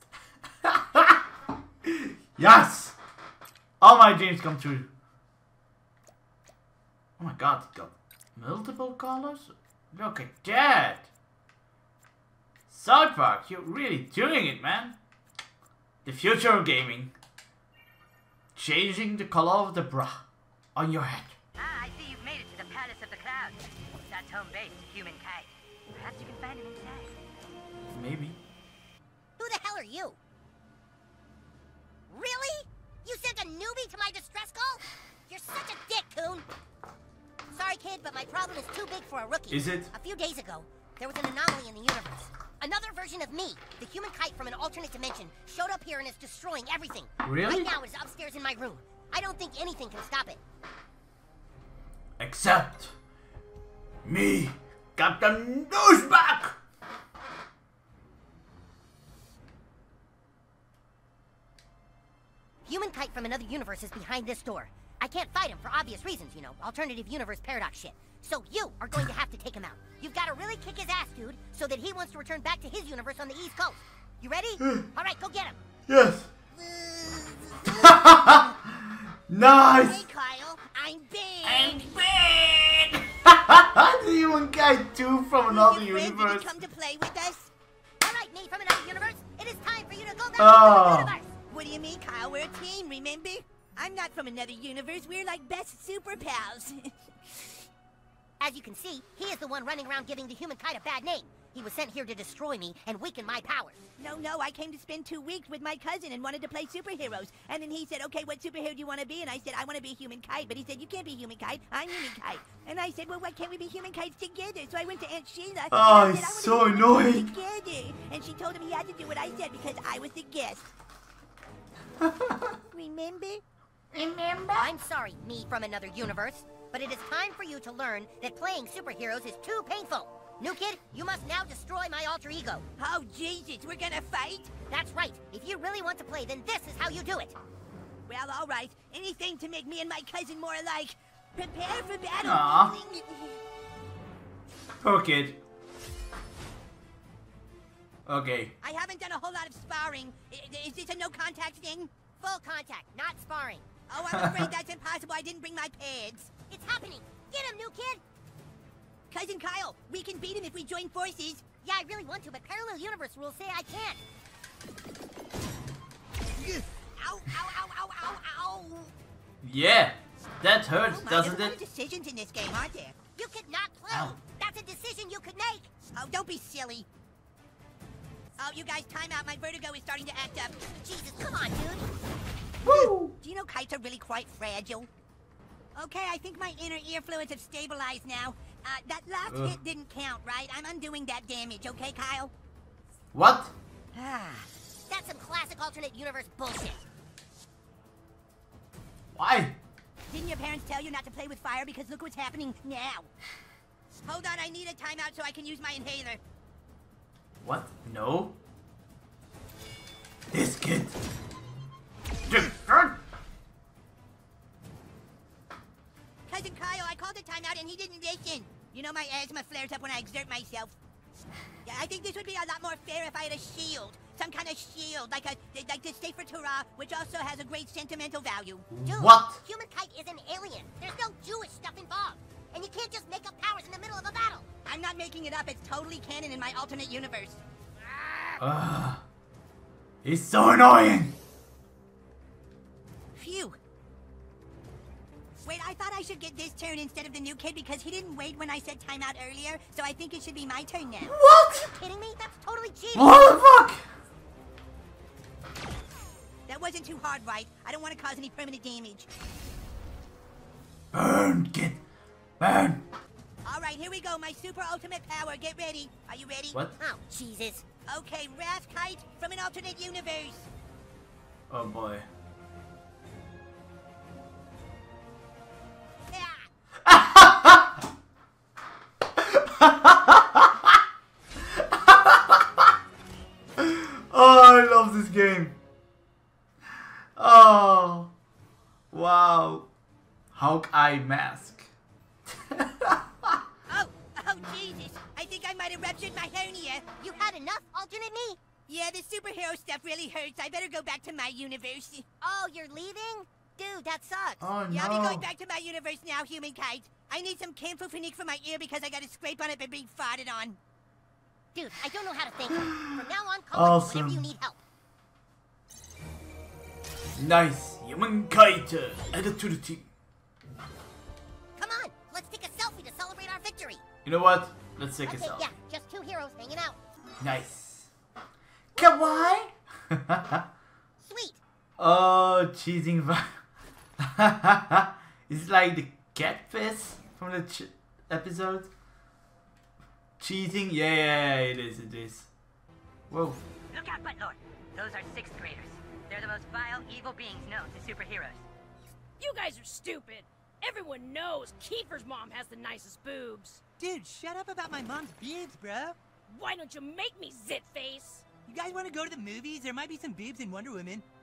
Yes! All my dreams come true. Oh my god, it's got multiple colors? Look at that! South Park, you're really doing it, man. The future of gaming. Changing the color of the bra on your head. Ah, I see you've made it to the Palace of the Clouds. That's home base to humankind. Perhaps you can find him inside. Maybe. Who the hell are you? You sent a newbie to my distress call? You're such a dick, Coon. Sorry, kid, but my problem is too big for a rookie. Is it? A few days ago, there was an anomaly in the universe. Another version of me, the human kite from an alternate dimension, showed up here and is destroying everything. Really? Right now, it's upstairs in my room. I don't think anything can stop it. Except me, Captain Douchebag! Human from another universe is behind this door. I can't fight him for obvious reasons, you know, alternative universe paradox shit. So you are going to have to take him out. You've got to really kick his ass, dude, so that he wants to return back to his universe on the East Coast. You ready? All right, go get him. Yes. nice! Hey, Kyle, I'm big. And big! the human guy too from another universe. come to play with us? All right, me from another universe. It is time for you to go back Oh. to your ah. universe. What do you mean, Kyle? We're a team, remember? I'm not from another universe. We're like best super pals. As you can see, he is the one running around giving the human kite a bad name. He was sent here to destroy me and weaken my powers. no, no, I came to spend two weeks with my cousin and wanted to play superheroes. And then he said, okay, what superhero do you want to be? And I said, I want to be human kite. But he said, you can't be human kite. I'm human kite. And I said, well, why can't we be human kites together? So I went to Aunt Sheila. Oh, I said, it's so be annoying. Together. And she told him he had to do what I said because I was the guest. Remember? Remember? I'm sorry, me from another universe, but it is time for you to learn that playing superheroes is too painful. New kid, you must now destroy my alter ego. Oh, Jesus, we're gonna fight? That's right. If you really want to play, then this is how you do it. Well, all right. Anything to make me and my cousin more alike. Prepare for battle. Aw. Poor kid. Okay. I haven't done a whole lot of sparring. I- Is this a no contact thing? Full contact, not sparring. Oh, I'm afraid that's impossible. I didn't bring my pads. It's happening. Get him, new kid. Cousin Kyle, we can beat him if we join forces. Yeah, I really want to, but parallel universe rules say I can't. Ow, ow, ow, ow, ow, ow. Yeah. That hurts, Oh my, doesn't there's a lot it? of decisions in this game, aren't there? You could not play. Ow. That's a decision you could make. Oh, don't be silly. Oh, you guys, time out. My vertigo is starting to act up. Jesus, come on, dude. Woo! Do you know kites are really quite fragile? Okay, I think my inner ear fluids have stabilized now. Uh, that last Ugh. hit didn't count, right? I'm undoing that damage, okay, Kyle? What? Ah. That's some classic alternate universe bullshit. Why? Didn't your parents tell you not to play with fire? Because look what's happening now. Hold on, I need a timeout so I can use my inhaler. What? No. This kid. Different. Cousin Kyle, I called a timeout and he didn't listen. You know my asthma flares up when I exert myself. Yeah, I think this would be a lot more fair if I had a shield. Some kind of shield, like a like the Sefer Torah, which also has a great sentimental value. Dude, What? Human kite is an alien. There's no Jewish stuff involved. And you can't just make up powers in the middle of a battle. I'm not making it up, it's totally canon in my alternate universe. Ah, Ugh. He's so annoying. Phew. Wait, I thought I should get this turn instead of the new kid because he didn't wait when I said timeout earlier, so I think it should be my turn now. What? Are you kidding me? That's totally cheating. What the fuck? That wasn't too hard, right? I don't want to cause any permanent damage. Burn, kid. Burn. All right, here we go. My super ultimate power. Get ready. Are you ready? What? Oh, Jesus. Okay, Wrath Kite from an alternate universe. Oh boy. Ah! Oh, I love this game. Oh. Wow. Hawkeye mask. Oh, oh, Jesus. I think I might have ruptured my hernia. You had enough, alternate me? Yeah, the superhero stuff really hurts. I better go back to my universe. Oh, you're leaving? Dude, that sucks. Oh Yeah, I'll be going back to my universe now, human kite. I need some Campho-Phenique for my ear because I got a scrape on it by being farted on. Dude, I don't know how to thank you. From now on, call me Awesome. whenever you need help. Nice. Human kite. Uh, Added to the team. Come on, let's take a selfie to celebrate our victory. You know what? Let's take Okay, a selfie. yeah, just two heroes hanging out. Nice. Kawaii. Sweet. oh, cheating vibe. it's like the cat catfish from the ch- episode. Cheating? Yeah, yeah, yeah, it is, it is. Whoa. Look out, Buttlord. Those are sixth graders. They're the most vile, evil beings known to superheroes. You guys are stupid. Everyone knows Kiefer's mom has the nicest boobs. Dude, shut up about my mom's boobs, bro. Why don't you make me zit face? You guys want to go to the movies? There might be some boobs in Wonder Woman.